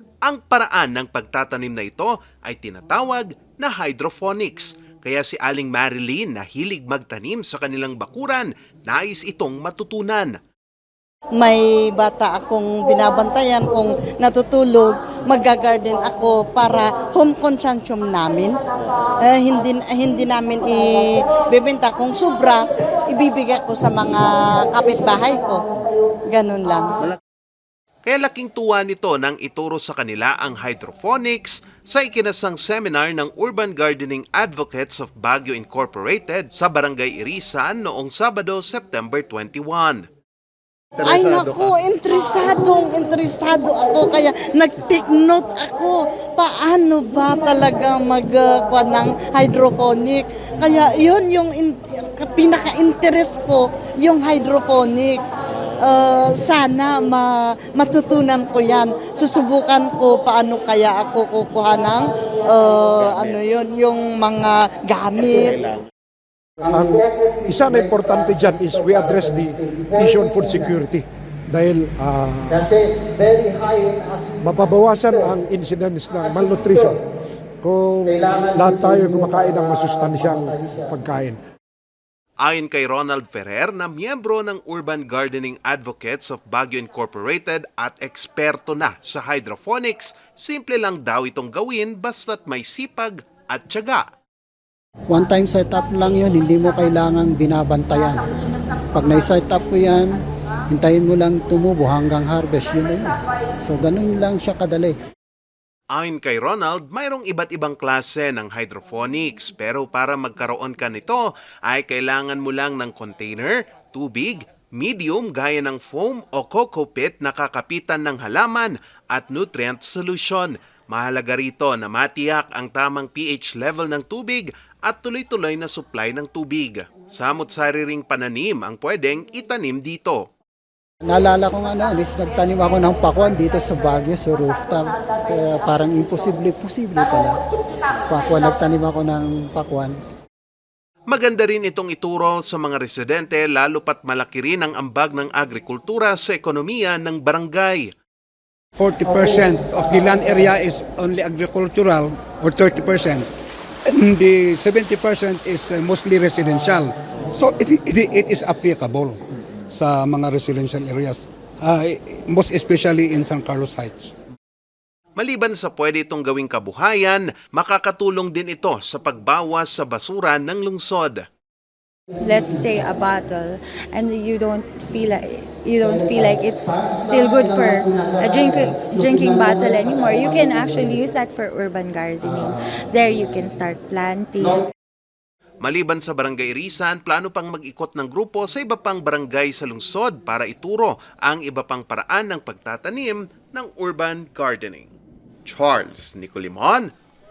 Ang paraan ng pagtatanim na ito ay tinatawag na hydroponics. Kaya si Aling Marilyn na hilig magtanim sa kanilang bakuran, nais itong matutunan. May bata akong binabantayan kung natutulog, magga-garden ako para home consumption namin. Eh, hindi, hindi namin ibibenta. Kung sobra, ibibigay ko sa mga kapitbahay ko. Ganun lang. Kaya laking tuwa nito nang ituro sa kanila ang hydroponics sa ikinasang seminar ng Urban Gardening Advocates of Baguio Incorporated sa Barangay Irisan noong Sabado, September 21. Ay naku, interesadong interesado ako kaya nag-take note ako paano ba talaga mag uh, ng hydroponic. Kaya yun yung in- pinaka-interest ko, yung hydroponic. Uh, sana ma matutunan ko yan. Susubukan ko paano kaya ako kukuha ng uh, ano yun, yung mga gamit. Ang isa na importante dyan is we address the issue on food security dahil ah, acid. mababawasan ang incidence ng malnutrition kung lahat tayo kumakain ng masustansyang pagkain. Ayon kay Ronald Ferrer na miyembro ng Urban Gardening Advocates of Baguio Incorporated at eksperto na sa hydroponics, simple lang daw itong gawin basta't may sipag at tiyaga. One time setup lang yun, hindi mo kailangang binabantayan. Pag na-set up ko yan, hintayin mo lang tumubo hanggang harvest, yun na yun. So ganun lang siya kadali. Ayon kay Ronald, mayroong iba't ibang klase ng hydroponics pero para magkaroon ka nito ay kailangan mo lang ng container, tubig, medium gaya ng foam o coco pit na kakapitan ng halaman at nutrient solution. Mahalaga rito na matiyak ang tamang pH level ng tubig at tuloy-tuloy na supply ng tubig. Samot sariring pananim ang pwedeng itanim dito. Naalala ko nga noon is nagtanim ako ng pakwan dito sa Baguio, sa rooftop. Kaya parang imposible-posible pala. Pakwan, nagtanim ako ng pakwan. Maganda rin itong ituro sa mga residente lalo pat malaki rin ang ambag ng agrikultura sa ekonomiya ng barangay. 40% of the land area is only agricultural or 30%. And the 70% is uh, mostly residential. So it, it, it is applicable sa mga residential areas, uh, most especially in San Carlos Heights. Maliban sa pwede itong gawing kabuhayan, makakatulong din ito sa pagbawas sa basura ng lungsod. Let's say a bottle and you don't feel like you don't feel like it's still good for a drink drinking bottle anymore you can actually use that for urban gardening there you can start planting Maliban sa Barangay Risan, plano pang mag-ikot ng grupo sa iba pang barangay sa lungsod para ituro ang iba pang paraan ng pagtatanim ng urban gardening. Charles Nicolimon